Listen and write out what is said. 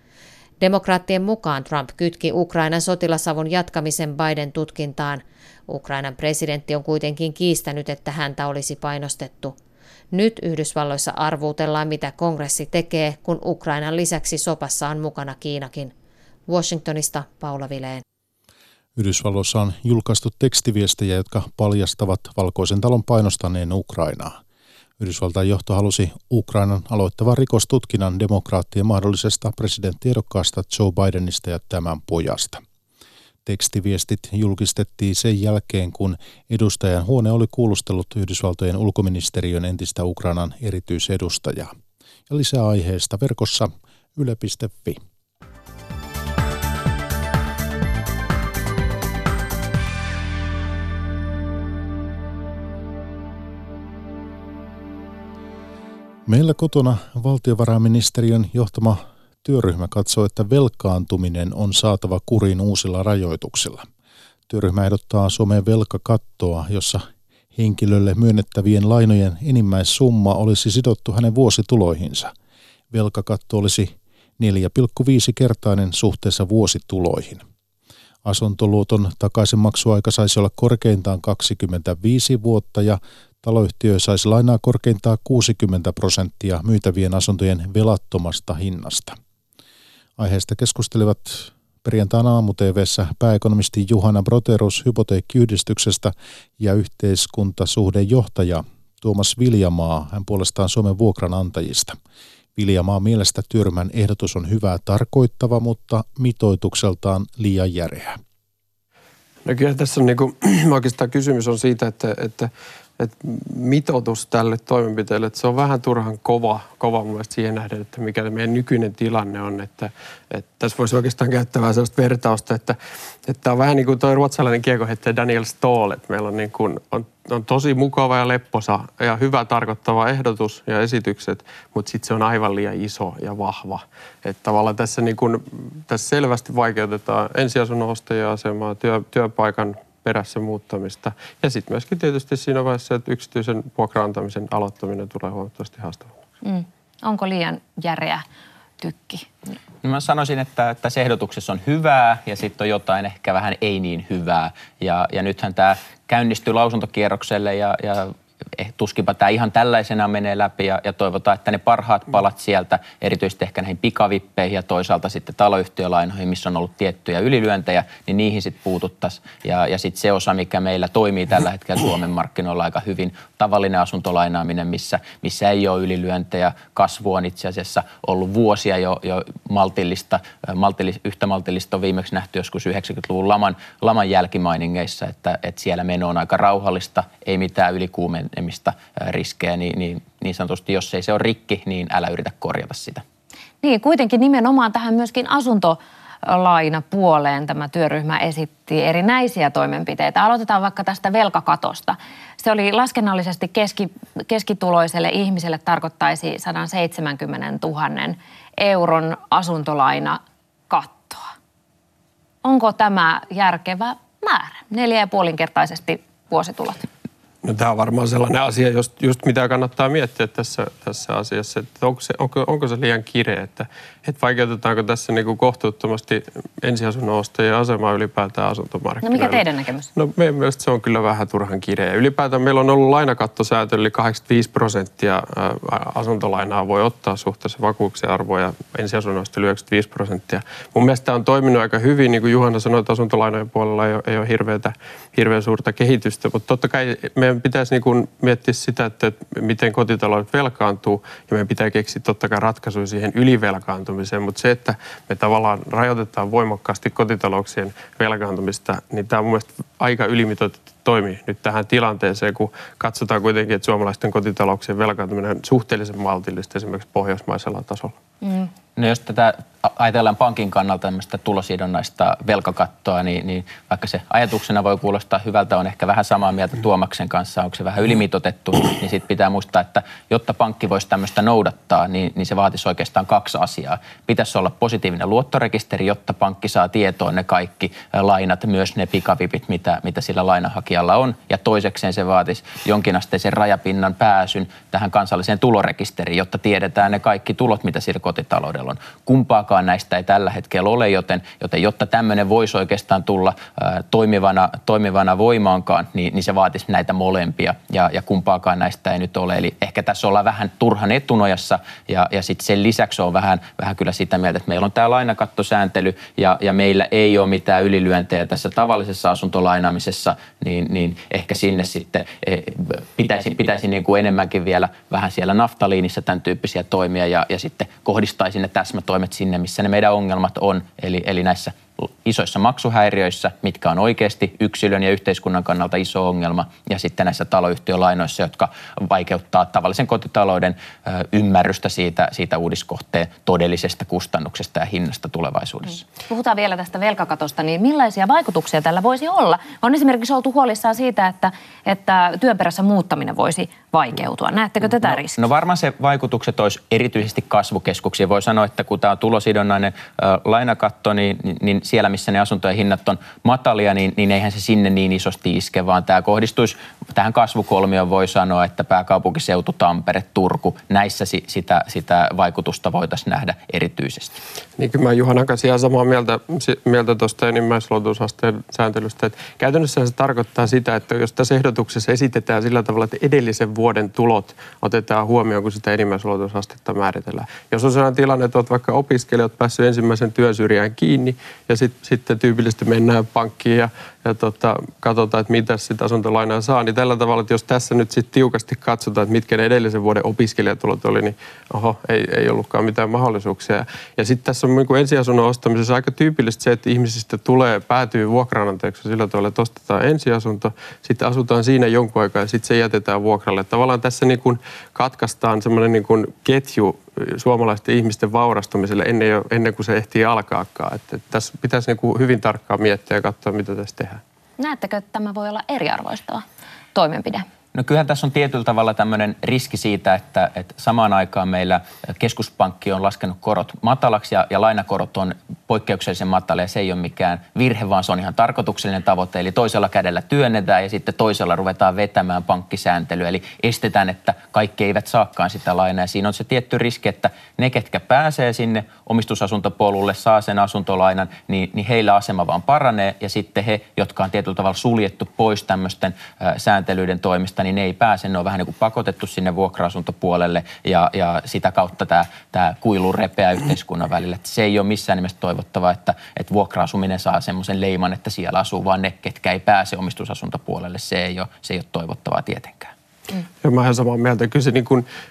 Demokraattien mukaan Trump kytki Ukrainan sotilasavun jatkamisen Biden tutkintaan. Ukrainan presidentti on kuitenkin kiistänyt, että häntä olisi painostettu. Nyt Yhdysvalloissa arvuutellaan, mitä kongressi tekee, kun Ukrainan lisäksi sopassa on mukana Kiinakin. Washingtonista Paula Vileen. Yhdysvalloissa on julkaistu tekstiviestejä, jotka paljastavat Valkoisen talon painostaneen Ukrainaa. Yhdysvaltain johto halusi Ukrainan aloittavan rikostutkinnan demokraattien mahdollisesta presidenttiehdokkaasta Joe Bidenista ja tämän pojasta. Tekstiviestit julkistettiin sen jälkeen, kun edustajan huone oli kuulustellut Yhdysvaltojen ulkoministeriön entistä Ukrainan erityisedustajaa. Ja lisää aiheesta verkossa yle.fi. Meillä kotona valtiovarainministeriön johtama työryhmä katsoo, että velkaantuminen on saatava kuriin uusilla rajoituksilla. Työryhmä ehdottaa Suomeen velkakattoa, jossa henkilölle myönnettävien lainojen enimmäissumma olisi sidottu hänen vuosituloihinsa. Velkakatto olisi 4,5-kertainen suhteessa vuosituloihin. Asuntoluoton takaisinmaksuaika saisi olla korkeintaan 25 vuotta ja Taloyhtiö saisi lainaa korkeintaan 60 prosenttia myytävien asuntojen velattomasta hinnasta. Aiheesta keskustelivat perjantaina aamu pääekonomisti Juhana Broterus hypoteekkiyhdistyksestä ja yhteiskuntasuhdejohtaja Tuomas Viljamaa, hän puolestaan Suomen vuokranantajista. Viljamaa mielestä työryhmän ehdotus on hyvää tarkoittava, mutta mitoitukseltaan liian järeä. No kyllä tässä on niin kuin, oikeastaan kysymys on siitä, että, että että mitoitus tälle toimenpiteelle, että se on vähän turhan kova, kova mun mielestä siihen nähden, että mikä meidän nykyinen tilanne on. Että, että tässä voisi oikeastaan käyttää vähän sellaista vertausta, että, että on vähän niin kuin tuo ruotsalainen kiekoheittäjä Daniel Stoll, että meillä on, niin kuin, on, on tosi mukava ja lepposa ja hyvä tarkoittava ehdotus ja esitykset, mutta sitten se on aivan liian iso ja vahva. Että tavallaan tässä, niin kuin, tässä selvästi vaikeutetaan ensiasunnon ostajien asemaa, työ, työpaikan perässä muuttamista. Ja sitten myöskin tietysti siinä vaiheessa, että yksityisen vuokra-antamisen aloittaminen tulee huomattavasti haastavammaksi. Mm. Onko liian järeä tykki? No mä sanoisin, että tässä ehdotuksessa on hyvää ja sitten on jotain ehkä vähän ei niin hyvää. Ja, ja nythän tämä käynnistyy lausuntokierrokselle ja, ja Eh, tuskinpa tämä ihan tällaisena menee läpi ja, ja toivotaan, että ne parhaat palat sieltä, erityisesti ehkä näihin pikavippeihin ja toisaalta sitten taloyhtiölainoihin, missä on ollut tiettyjä ylilyöntejä, niin niihin sitten puututtaisiin. Ja, ja sitten se osa, mikä meillä toimii tällä hetkellä Suomen markkinoilla aika hyvin, tavallinen asuntolainaaminen, missä, missä ei ole ylilyöntejä. Kasvu on itse asiassa ollut vuosia jo, jo maltillista, maltillis, yhtä maltillista on viimeksi nähty joskus 90-luvun laman, laman jälkimainingeissa, että, että siellä meno on aika rauhallista, ei mitään ylikuumen vanhenemista riskejä, niin, niin, niin sanotusti jos ei se ole rikki, niin älä yritä korjata sitä. Niin, kuitenkin nimenomaan tähän myöskin asunto puoleen tämä työryhmä esitti erinäisiä toimenpiteitä. Aloitetaan vaikka tästä velkakatosta. Se oli laskennallisesti keski, keskituloiselle ihmiselle tarkoittaisi 170 000 euron asuntolaina kattoa. Onko tämä järkevä määrä? Neljä ja puolinkertaisesti vuositulot. No, tämä on varmaan sellainen asia, just, just mitä kannattaa miettiä tässä, tässä asiassa, että onko se, onko, onko se liian kireä, että, että vaikeutetaanko tässä niin kuin kohtuuttomasti ensiasunnon ostajien asemaa ylipäätään asuntomarkkinoilla. No mikä teidän näkemys? No meidän mielestä se on kyllä vähän turhan kireä. Ylipäätään meillä on ollut lainakattosääntö, eli 85 prosenttia asuntolainaa voi ottaa suhteessa vakuuksien arvoa ja ensiasunnoista 95 prosenttia. Mun mielestä tämä on toiminut aika hyvin, niin kuin Juhana sanoi, että asuntolainojen puolella ei ole, ei ole hirveätä, hirveän suurta kehitystä, mutta totta kai meidän pitäisi niin kuin miettiä sitä, että miten kotitaloudet velkaantuu. Ja meidän pitää keksiä totta kai ratkaisuja siihen ylivelkaantumiseen, mutta se, että me tavallaan rajoitetaan voimakkaasti kotitalouksien velkaantumista, niin tämä on mun mielestä aika ylimitoitettu toimi nyt tähän tilanteeseen, kun katsotaan kuitenkin, että suomalaisten kotitalouksien velkaantuminen on suhteellisen maltillista esimerkiksi pohjoismaisella tasolla. Mm. No jos tätä ajatellaan pankin kannalta tämmöistä tulosidonnaista velkakattoa, niin, niin vaikka se ajatuksena voi kuulostaa hyvältä, on ehkä vähän samaa mieltä Tuomaksen kanssa, onko se vähän ylimitotettu, niin sitten pitää muistaa, että jotta pankki voisi tämmöistä noudattaa, niin, niin se vaatisi oikeastaan kaksi asiaa. Pitäisi olla positiivinen luottorekisteri, jotta pankki saa tietoon ne kaikki lainat, myös ne pikavipit, mitä, mitä sillä lainahakijalla on. Ja toisekseen se vaatisi jonkinasteisen rajapinnan pääsyn tähän kansalliseen tulorekisteriin, jotta tiedetään ne kaikki tulot, mitä sillä kotitaloudella on. Kumpaakaan näistä ei tällä hetkellä ole, joten, joten jotta tämmöinen voisi oikeastaan tulla ää, toimivana, toimivana voimaankaan, niin, niin se vaatisi näitä molempia ja, ja kumpaakaan näistä ei nyt ole. Eli ehkä tässä ollaan vähän turhan etunojassa ja, ja sitten sen lisäksi on vähän, vähän kyllä sitä mieltä, että meillä on tämä lainakattosääntely ja, ja meillä ei ole mitään ylilyöntejä tässä tavallisessa asuntolainaamisessa, niin, niin ehkä sinne sitten e, pitäisi, pitäisi niin kuin enemmänkin vielä vähän siellä naftaliinissa tämän tyyppisiä toimia ja, ja sitten kohdistaisin ne täsmätoimet sinne, missä ne meidän ongelmat on, eli, eli näissä isoissa maksuhäiriöissä, mitkä on oikeasti yksilön ja yhteiskunnan kannalta iso ongelma, ja sitten näissä taloyhtiölainoissa, jotka vaikeuttaa tavallisen kotitalouden ymmärrystä siitä, siitä uudiskohteen todellisesta kustannuksesta ja hinnasta tulevaisuudessa. Mm. Puhutaan vielä tästä velkakatosta, niin millaisia vaikutuksia tällä voisi olla? On esimerkiksi oltu huolissaan siitä, että, että työperässä muuttaminen voisi vaikeutua. Näettekö tätä no, riskiä? No varmaan se vaikutukset olisi erityisesti kasvukeskuksia. Voi sanoa, että kun tämä on tulosidonnainen äh, lainakatto, niin, niin siellä, missä ne asuntojen hinnat on matalia, niin, niin eihän se sinne niin isosti iske, vaan tämä kohdistuisi tähän kasvukolmioon voi sanoa, että pääkaupunkiseutu, Tampere, Turku, näissä si, sitä, sitä vaikutusta voitaisiin nähdä erityisesti. Niin kyllä mä Juhanan kanssa ihan samaa mieltä, mieltä tuosta enimmäisluotusasteen sääntelystä. Että käytännössä se tarkoittaa sitä, että jos tässä ehdotuksessa esitetään sillä tavalla, että edellisen vuoden tulot otetaan huomioon, kun sitä enimmäisluotusastetta määritellään. Jos on sellainen tilanne, että olet vaikka opiskelijat päässyt ensimmäisen työsyrjään kiinni ja sit, sitten tyypillisesti mennään pankkiin ja ja tota, katsotaan, että mitä sitä asuntolainaa saa, niin tällä tavalla, että jos tässä nyt sitten tiukasti katsotaan, että mitkä ne edellisen vuoden opiskelijatulot oli, niin oho, ei, ei ollutkaan mitään mahdollisuuksia. Ja sitten tässä on niin ensiasunnon ostamisessa aika tyypillistä se, että ihmisistä tulee, päätyy vuokranantajaksi sillä tavalla, että ostetaan ensiasunto, sitten asutaan siinä jonkun aikaa ja sitten se jätetään vuokralle. Tavallaan tässä niin kuin katkaistaan semmoinen niin kuin ketju suomalaisten ihmisten vaurastumiselle ennen, jo, ennen kuin se ehtii alkaakaan. Että, että tässä pitäisi niin kuin hyvin tarkkaan miettiä ja katsoa, mitä tässä tehdään. Näettekö, että tämä voi olla eriarvoistava toimenpide? No kyllähän tässä on tietyllä tavalla tämmöinen riski siitä, että, että samaan aikaan meillä keskuspankki on laskenut korot matalaksi ja, ja lainakorot on poikkeuksellisen matalia. Se ei ole mikään virhe, vaan se on ihan tarkoituksellinen tavoite. Eli toisella kädellä työnnetään ja sitten toisella ruvetaan vetämään pankkisääntelyä. Eli estetään, että kaikki eivät saakaan sitä lainaa. Ja siinä on se tietty riski, että ne, ketkä pääsee sinne omistusasuntopolulle, saa sen asuntolainan, niin, niin heillä asema vaan paranee. Ja sitten he, jotka on tietyllä tavalla suljettu pois tämmöisten sääntelyiden toimista, niin ne ei pääse. Ne on vähän niin kuin pakotettu sinne vuokra-asuntopuolelle ja, ja sitä kautta tämä, tämä kuilu repeää yhteiskunnan välillä. Että se ei ole missään nimessä toivottavaa, että, että vuokra-asuminen saa semmoisen leiman, että siellä asuu vain ne, ketkä ei pääse omistusasuntopuolelle. Se ei ole, se ei ole toivottavaa tietenkään. Mm. Ja mä olen samaa mieltä. Kyllä se niin kuin,